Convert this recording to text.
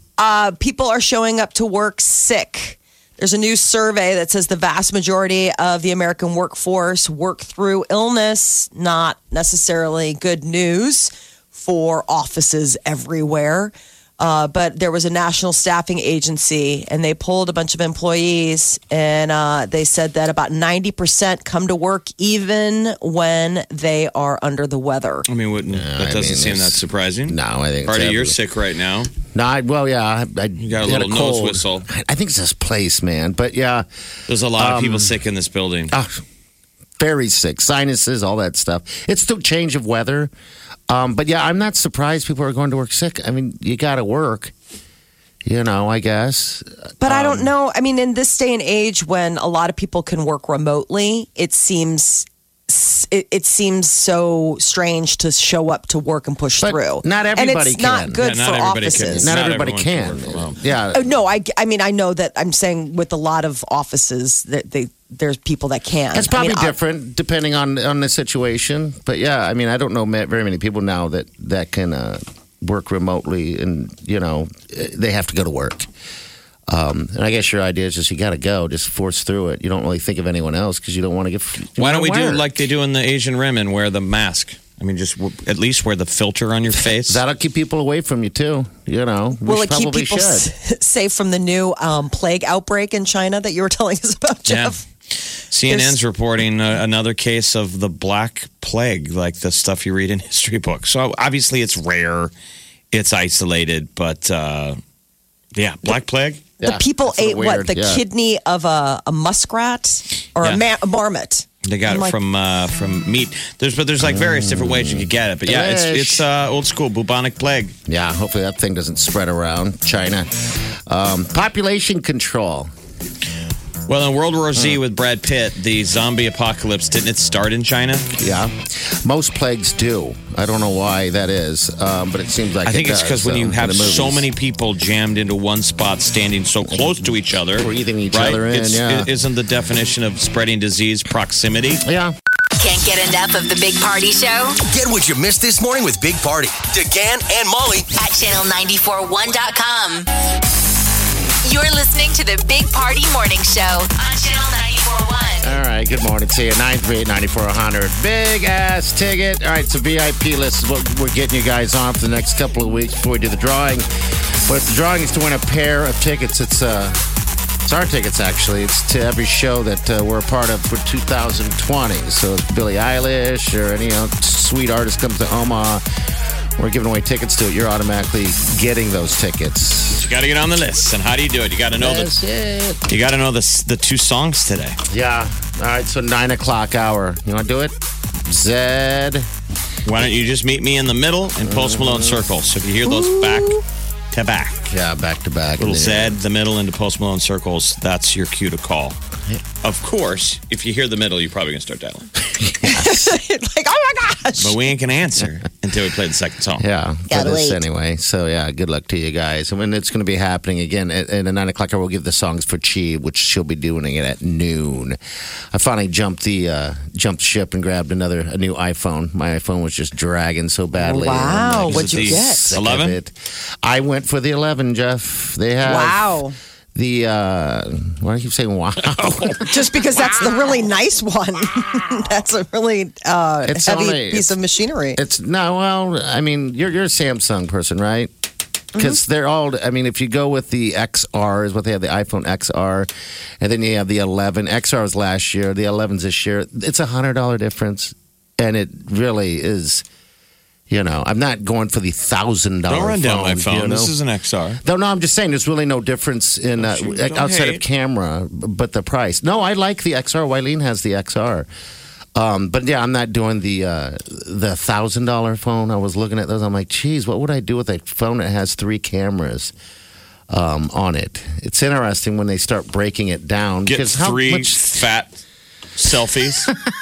Uh, people are showing up to work sick. There's a new survey that says the vast majority of the American workforce work through illness, not necessarily good news for offices everywhere. Uh, but there was a national staffing agency and they pulled a bunch of employees and uh, they said that about 90% come to work even when they are under the weather. I mean, wouldn't I that doesn't mean, seem it's- that surprising? No, I think it's Party, you're every- sick right now. No, I, well, yeah, I, I you got a had little cold. nose whistle. I, I think it's this place, man. But yeah, There's a lot of Um, people sick in this building. ah, very sick, sinuses, all that stuff. It's the change of weather. Um, but yeah, I'm not surprised people are going to work sick. I mean, you got to work. You know, I guess. But I Um, don't know. I mean, in this day and age, when a lot of people can work remotely, it seems it, it seems so strange to show up to work and push But through. not and everybody it's not can. good Yeah, for not everybody can. offices. Not, Not everybody everyone can can. work from home. yeah. Oh, no, I, I mean I know that I'm saying with a lot of offices that they there's people that can. It's probably I mean, uh, I- different depending on on the situation, but yeah, I mean, I don't know ma- very many people now that that can uh, work remotely, and you know, eh, they have to go to work. Um, and I guess your idea is just you got to go, just force through it. You don't really think of anyone else because you don't want to get. you Why don't we wanna do work. like they do in the Asian rim and wear the mask? I mean, just w- at least wear the filter on your face. That'll keep people away from you too. You know, Will we it keep probably people should. s- safe from the new um, plague outbreak in China that you were telling us about, yeah. Jeff? CNN's reporting uh, another case of the Black Plague, like the stuff you read in history books. So obviously, it's rare, it's isolated, but uh, yeah, Black Plague. Yeah, the people that's ate sort of what weird, the yeah. kidney of a, a muskrat or a, ma- Yeah. a marmot. They got I'm it like- from uh, from meat. There's but there's like various different ways you could get it. But yeah, it's Ish. it's uh, old school bubonic plague. Yeah, hopefully that thing doesn't spread around China. Um, population control. Well, in World War Z with Brad Pitt, the zombie apocalypse didn't it start in China? Yeah, most plagues do. I don't know why that is, um, but it seems like I think it it's does, because when um, you in have the so movies. many people jammed into one spot, standing so close to each other, Breathing each right? other in, It's- yeah. it- Isn't the definition of spreading disease proximity? Yeah, Can't get enough of the Big Party Show Get what you missed this morning with Big Party, DeGan and Molly. at channel941.com. You're listening to the Big Party Morning Show on Channel 941. all right. Good morning to you. Nine three eight ninety four hundred. Big ass ticket. All right, so VIP list is what we're getting you guys on for the next couple of weeks before we do the drawing. But if the drawing is to win a pair of tickets, it's uh, it's our tickets actually. It's to every show that uh, we're a part of for 2020. So if Billie Eilish or any you know, sweet artist comes to Omaha. We're giving away tickets to it. You're automatically getting those tickets. You got to get on the list. And how do you do it? You got to know the you got to know the s- the two songs today. Yeah. All right. So nine o'clock hour. You want to do it? Zed. Why don't you just meet me in the middle in Post Mm-hmm. Malone circles? So if you hear those back to back, Yeah, back to back. little Yeah. Zed, the middle into Post Malone circles, that's your cue to call. Of course, if you hear the middle, you're probably going to start dialing. like, oh my gosh. But we ain't going to answer until we play the second song. Yeah, Gotta but it's wait. anyway. So yeah, good luck to you guys. And when it's going to be happening again at, at the nine o'clock hour, we'll give the songs for Chi, which she'll be doing it at noon. I finally jumped the uh, jumped ship and grabbed another a new iPhone. My iPhone was just dragging so badly. Wow, I'm what'd you "This is get? sick of 11? it." I went for the eleven, Jeff. They have Wow. the uh, why do I keep saying wow? Just because that's the really nice one. that's a really uh, It's heavy only- piece of machinery. It's no, well, I mean, you're you're a Samsung person, right? Because they're all. I mean, if you go with the XR, is what they have the iPhone XR, and then you have the 11. XR was last year. The 11's this year. It's a hundred dollar difference, and it really is. You know, I'm not going for the thousand dollar. Don't run down my phone. You know? This is an XR. No, no, I'm just saying there's really no difference in uh, shoot, don't outside of hate. camera, b- but the price. No, I like the XR. Wileen has the XR. Um, but yeah, I'm not doing the uh, the thousand dollar phone. I was looking at those. I'm like, geez, what would I do with a phone that has three cameras um, on it? It's interesting when they start breaking it down Get because how three much fat selfies.